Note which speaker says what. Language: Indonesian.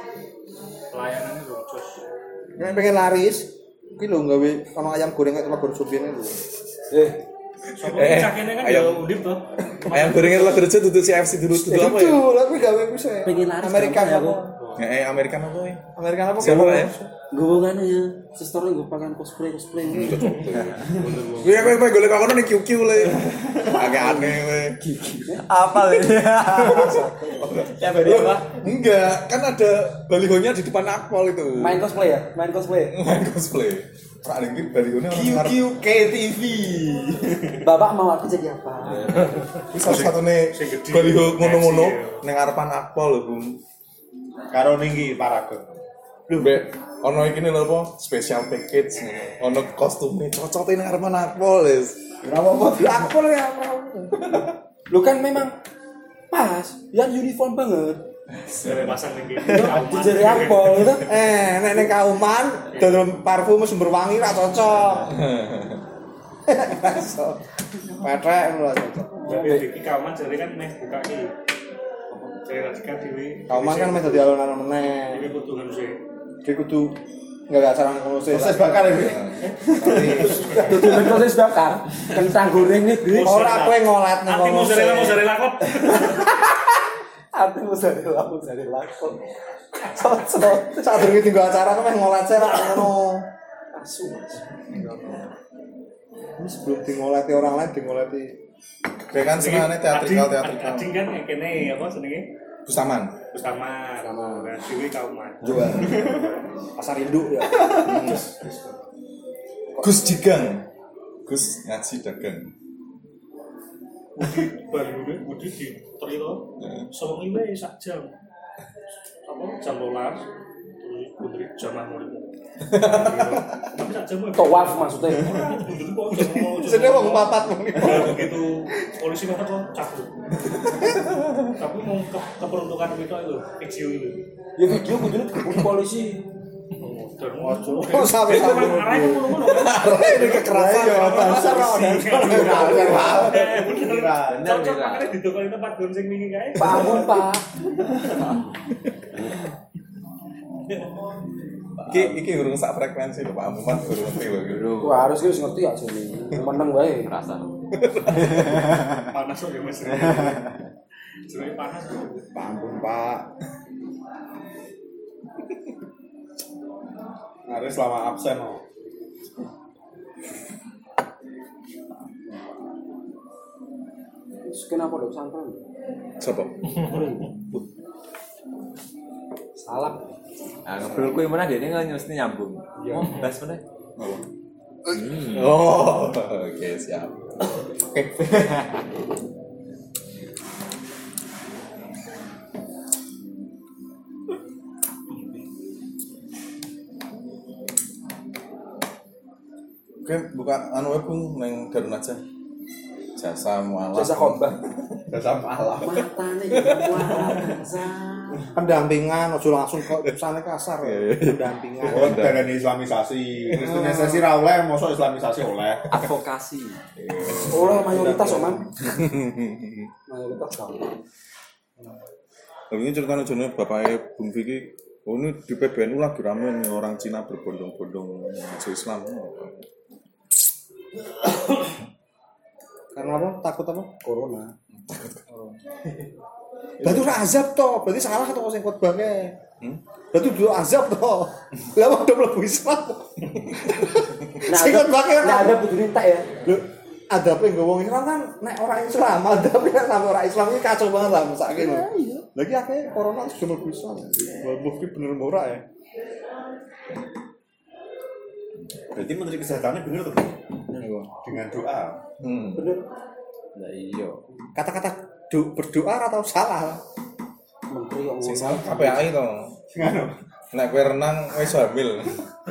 Speaker 1: Pelayanannya rum jos.
Speaker 2: Nek pengen laris, kuwi lho gawe ana ayam goreng kaya telur supine lho.
Speaker 3: Eh,
Speaker 1: Sopo
Speaker 4: Eh,
Speaker 1: cak ini kan
Speaker 4: ayam.
Speaker 1: ya udip toh.
Speaker 4: Ayam gorengnya telah kerja tutup CFC dulu tutup apa ya?
Speaker 2: Lucu, aku gawe kuwi saya.
Speaker 5: Pengen laris,
Speaker 2: Amerika
Speaker 5: gampang ya,
Speaker 2: apa?
Speaker 4: Eh,
Speaker 5: Bu.
Speaker 4: eh, American apa ya?
Speaker 2: Amerika apa?
Speaker 4: Siapa ya?
Speaker 5: gue kan ya sestor gue pakan cosplay cosplay
Speaker 4: Gue aku pengen Ya, golek kono ning QQ le. Agak aneh we.
Speaker 5: apa lu ya beri apa
Speaker 4: Enggak, kan ada balihonya di depan akpol itu.
Speaker 3: main cosplay ya? Main cosplay.
Speaker 4: Main cosplay. Rak ning iki balihonya orang ngarep.
Speaker 6: QQKTV.
Speaker 3: Bapak mau aku jadi apa?
Speaker 4: Wis satu-satune
Speaker 1: sing gede.
Speaker 4: baliho ngono-ngono
Speaker 1: Iya.
Speaker 4: ning ngarepan akpol lho, Bung.
Speaker 6: Karo ninggi paragon.
Speaker 4: Lho, Mbak, ono iki lho apa? Special package ngono. Ono kostume cocote ning ngarepan akpol, wis.
Speaker 2: Ora apa-apa, aku ya.
Speaker 3: Lu kan memang pas, yang uniform banget.
Speaker 1: Dari pasang ning kene.
Speaker 3: Di jari akpol gitu.
Speaker 2: Eh, nek ning kauman dalam parfum sumber wangi ra cocok. Petrek ngono ra cocok.
Speaker 1: Jadi iki kawan jare kan meh buka iki. Jare radikal dhewe.
Speaker 2: Kauman kan mesti dadi alon-alon meneh.
Speaker 1: Iki kudu ngerti.
Speaker 2: Jadi kudu gawe acara ngono sih.
Speaker 6: Proses bakar ya,
Speaker 3: Jadi main proses bakar, kentang goreng negeri.
Speaker 2: Ora kowe ngolet nang
Speaker 1: Nanti
Speaker 2: kono.
Speaker 1: mozzarella mozzarella klub.
Speaker 3: Ati mozzarella, mozzarella kok. Cocok.
Speaker 2: Sadurunge tinggal acara kok meh ngolet sih ra ngono.
Speaker 3: Asu, asu.
Speaker 2: Ini sebelum dingoleti orang lain dingoleti
Speaker 4: Kayak kan senengane teatrikal teatrikal.
Speaker 1: Ading kan yang kene apa jenenge?
Speaker 4: Bustaman.
Speaker 1: Bustaman. Nah, dhewe kauman.
Speaker 2: jual pasar induk ya
Speaker 4: Hmm. Gus Jigang. Gus ngaji dagang.
Speaker 1: Bali Budi di Trilo sewengi wae sak jam. Apa jam 12 terus putri jam 5. Tapi sak jam wae.
Speaker 3: Tawaf maksudnya.
Speaker 1: Bundut kok jam lima, jam
Speaker 2: jadi orang
Speaker 1: lima.
Speaker 2: papat muni
Speaker 1: Ya, begitu polisi mepet kok cabut. Tapi mau ke keperuntukan itu itu video itu.
Speaker 3: Ya video kudu dikebut polisi.
Speaker 1: Dan mau
Speaker 2: Kok sampai
Speaker 1: Itu kan
Speaker 2: sampai
Speaker 1: arahnya ngono-ngono kan.
Speaker 2: ini
Speaker 3: iya,
Speaker 2: kekerasan
Speaker 6: Iya,
Speaker 2: ya pasar orang
Speaker 1: Eh, bener. Cocok makanya didokoni tempat gonseng wingi kae.
Speaker 3: Pak Amun, Pak.
Speaker 4: Iki iki urung sak frekuensi lho Pak Muhammad urung ngerti lho.
Speaker 3: Wah, harus harus ngerti ya sini. Menang wae.
Speaker 5: rasa
Speaker 1: Panas kok ya Mas. Jenenge panas kok.
Speaker 2: ampun pak
Speaker 6: Hari selama absen loh.
Speaker 3: Terus kenapa dong sangkran?
Speaker 4: Coba.
Speaker 3: Salah. Iya.
Speaker 5: nah ngobrol kue mana dia ini mesti nyambung mau bahas mana Hmm.
Speaker 4: Oh, oke siap. Oke, buka anu web pun neng Garun aja. Jasa mualaf.
Speaker 3: Jasa khotbah.
Speaker 4: Jasa mualaf.
Speaker 3: matane ya kuat
Speaker 2: pendampingan ojo langsung ke sana kasar ya.
Speaker 4: Iya, iya.
Speaker 2: pendampingan Ah.
Speaker 6: Oh, darah islamisasi. Kristenisasi ra oleh, mosok islamisasi oleh.
Speaker 5: advokasi
Speaker 3: oleh mayoritas kok man mayoritas gampang
Speaker 4: Tapi ini ceritanya jenis bapaknya Bung Vicky. Oh ini di PBNU lagi rame nih orang Cina berbondong-bondong masuk Islam. Oh,
Speaker 2: karena apa takut apa
Speaker 3: corona
Speaker 2: berarti udah azab toh berarti salah atau sing khotbahnya
Speaker 4: Hmm?
Speaker 2: berarti udah azab toh lah wong udah mlebu Islam
Speaker 3: nah
Speaker 2: sing
Speaker 3: ada,
Speaker 2: khotbahnya
Speaker 3: nah,
Speaker 2: kan
Speaker 3: ada budiri tak ya
Speaker 2: lho ada apa nggak wong Islam kan nek orang Islam ada apa nek sama orang Islam ini kacau banget lah sakit
Speaker 3: Iya,
Speaker 2: lho lagi akhirnya corona sudah mlebu Islam mlebu ki bener murah ya
Speaker 6: Berarti menteri kesehatannya bener tuh. Dengan doa.
Speaker 4: Hmm.
Speaker 3: bener
Speaker 4: Lah iya.
Speaker 2: kata-kata do- berdoa atau salah
Speaker 3: menteri yang
Speaker 4: Sing salah KPAI to.
Speaker 6: Sing anu.
Speaker 4: Nek kowe renang wis hamil.